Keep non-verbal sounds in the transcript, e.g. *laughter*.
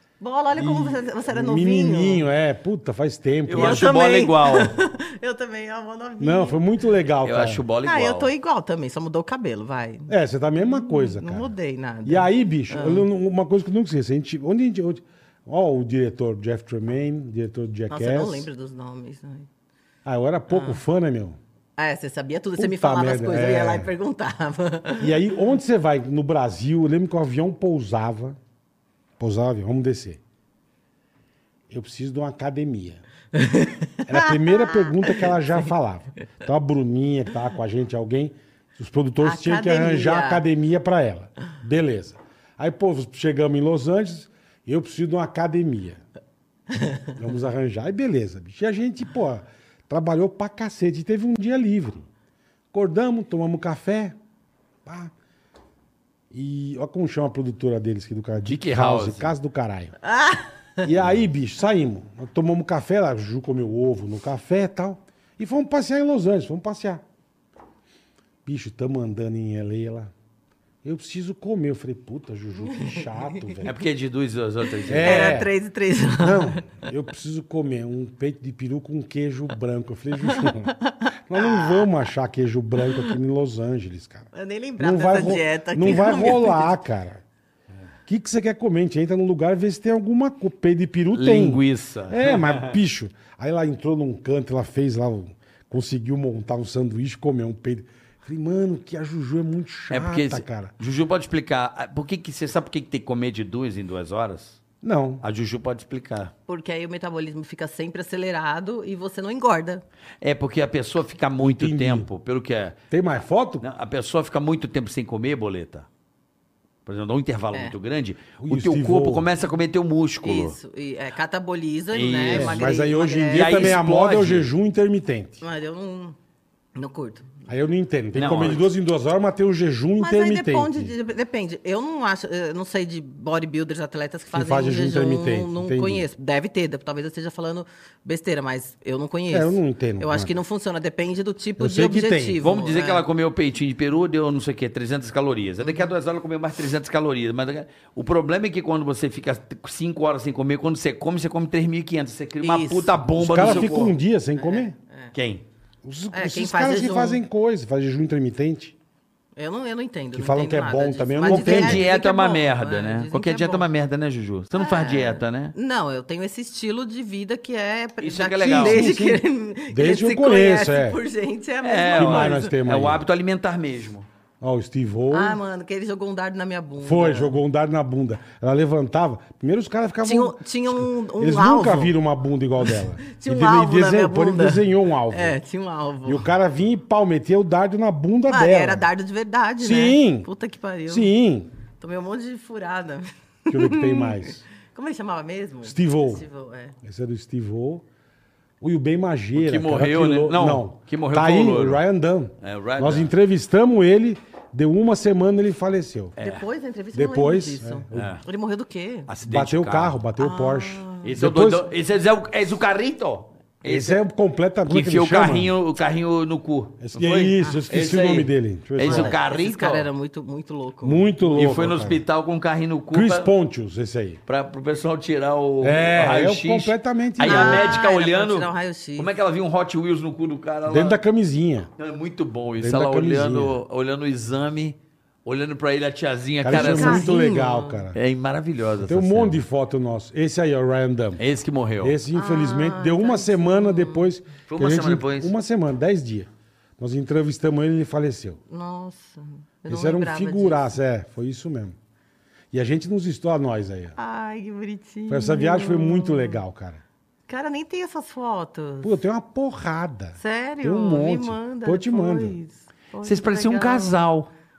Bola, olha como E você, você era novinho. Menininho, é. Puta, faz tempo. Eu né? acho bola igual. *laughs* eu também, eu amo novinho. Não, foi muito legal, Eu cara. acho bola igual. Ah, eu tô igual também, só mudou o cabelo, vai. É, você tá a mesma coisa, Não cara. mudei nada. E aí, bicho, Ah. eu não- uma coisa que eu nunca esqueci. A gente, onde a gente... Onde, ó, o diretor Jeff Tremaine, diretor de Jackass. Nossa, eu não lembro dos nomes. né? Ah, eu era pouco fã, né, meu? Ah, é, você sabia tudo, você Puta me falava as merda, coisas, eu é. ia lá e perguntava. E aí, onde você vai? No Brasil, eu lembro que o avião pousava. Pousava o avião, vamos descer. Eu preciso de uma academia. Era a primeira pergunta que ela já falava. Então a Bruninha, que estava com a gente, alguém, os produtores tinham que Academia. arranjar academia para ela. Beleza. Aí, pô, chegamos em Los Angeles, eu preciso de uma academia. Vamos arranjar. E beleza, bicho. E a gente, pô, trabalhou pra cacete. Teve um dia livre. Acordamos, tomamos café. Pá. E olha como chama a produtora deles aqui do cara. Dick Dick House. House, Casa do Caralho. E aí, bicho, saímos. Nós Tomamos um café lá, Ju comeu ovo no café e tal. E fomos passear em Los Angeles, fomos passear. Bicho, tamo andando em LA lá. Eu preciso comer. Eu falei, puta, Juju, que chato, velho. É porque deduz as outras. É. *laughs* Era três e três. Não, eu preciso comer um peito de peru com queijo branco. Eu falei, Juju, nós não vamos achar queijo branco aqui em Los Angeles, cara. *laughs* Eu nem lembrava Não vai, dessa ro- dieta. aqui. não vai *laughs* rolar, cara. O que, que você quer comer? A gente entra no lugar e vê se tem alguma coisa. Peito de peru tem. Linguiça. É, mas *laughs* bicho. Aí ela entrou num canto, ela fez lá, um- conseguiu montar um sanduíche, comeu um peito. Falei, mano, que a Juju é muito É chata, porque. esse- cara. Juju pode explicar. ah, Por que que você sabe por que que tem que comer de duas em duas horas? Não. A Juju pode explicar. Porque aí o metabolismo fica sempre acelerado e você não engorda. É porque a pessoa fica muito Entendi. tempo, pelo que é. Tem mais foto? Não, a pessoa fica muito tempo sem comer, boleta. Por exemplo, dá um intervalo É. muito grande, Ui, o teu Steve corpo O. começa a comer teu músculo. Isso, e, é, cataboliza, Isso. né? É, Emagre, mas aí hoje em E emagrece. dia aí também a é explode. moda é o jejum intermitente. Mas eu não, não curto. Aí eu não entendo. Tem que Não, é. comer de olha. duas em duas horas, mas tem o jejum Mas aí intermitente. depende, de- depende. Eu não acho, eu não sei de bodybuilders, atletas que fazem faz um jejum jejum, intermitente, não entendi. conheço. Deve ter, de- talvez eu esteja falando besteira, mas eu não conheço. É, eu não entendo Eu acho nada. que não funciona, depende do tipo Eu de sei que tem. objetivo. Vamos dizer né? que ela comeu peitinho de peru, deu não sei o quê, 300 calorias. Aí Daqui a duas horas ela comeu mais 300 calorias. Mas daqui a- o problema é que quando você fica 5 horas sem comer, quando você come, você come 3.500. Você cria uma Isso. puta Os bomba no caras seu ficam corpo. um dia sem comer. Quem? Os, É, esses quem faz caras que jejum. fazem coisa, faz jejum intermitente. Eu não, eu não entendo. Que não falam entendo que é nada bom disso. também, eu Mas não dizem- entendo. Qualquer é, dizem dieta que é uma bom, merda, é, né? dizem Qualquer que dieta é bom. É. uma merda, né, Juju? Você não faz dieta, né? Não, eu tenho esse estilo de vida que é... Isso é que é daqui- legal. Sim, Desde que, sim. ele- que Desde ele eu se conheço, conhece é. por gente, é a mesma É, coisa. Que mais nós temos é aí? o hábito alimentar mesmo. Ó, o Steve O Ah, mano, que ele jogou um dardo na minha bunda. foi, jogou um dado na bunda. Ela levantava. Primeiro os caras ficavam. Tinha, um- tinha um, um Eles alvo. nunca viram uma bunda igual dela. *laughs* Tinha E um de- e alvo na minha desenhou- porém, bunda. desenhou um alvo. É, tinha um alvo. E o cara vinha e pau, metia o dardo na bunda Ah, dela. era dardo de verdade, né? Sim. Puta que pariu. Sim. Tomei um monte de furada. *laughs* Deixa eu ver o que tem mais. Como ele chamava mesmo? Steve-O. Steve-O, é. Esse é do Steve O. O Yubei Mageira. O que cara, morreu, né? lou- Não, Não, que morreu Tá foi o aí, louro. o Ryan Dunn. É, o Ryan Nós Dunn. entrevistamos ele, deu uma semana ele faleceu. Depois da entrevista É. Depois, eu não lembro disso. é. Ele morreu do quê? Acidente Bateu o de carro, bateu Ah. o Porsche. Esse é o Depois- doidão. Esse é, o- é o carrito? Esse é completamente. que enfia o carrinho, o carrinho no cu. Esse- é não foi? isso, eu esqueci o aí. nome dele. Deixa eu ver Esse se é eu- o Esse carrito. cara era muito, muito louco. Muito louco. e foi no cara. hospital com o carrinho no cu Chris pra, Pontius, esse aí. pra, pro pessoal tirar o, É, o raio-x. é completamente Aí a Ah, médica era pra olhando. tirar o raio-x. como é que ela viu um Hot Wheels no cu do cara lá? Dentro da camisinha. Não, É muito bom isso. Dentro Ela da camisinha. olhando, olhando o exame, olhando pra ele a tiazinha, Cara, cara. isso é essa- muito carrinho. legal, cara. É maravilhosa. Tem um essa monte de cena. É, foto nosso. Esse aí, ó, o Ryan Dunn. Esse que morreu. Esse, Ah, infelizmente, deu tá. uma semana depois. Foi que a uma semana depois. Uma semana, dez dias. Nós entrevistamos ele e ele faleceu. Nossa. eu não Esse era um lembrava disso. figuraço, é, foi isso mesmo. E a gente nos estou a nós aí. ó. Ai, que bonitinho. Foi- Essa viagem foi muito legal, cara. Cara, nem tem essas fotos. Pô, tem uma porrada. Sério? Tem um monte. Me manda Tô te depois. mando. Pô, Vocês que pareciam um legal. casal.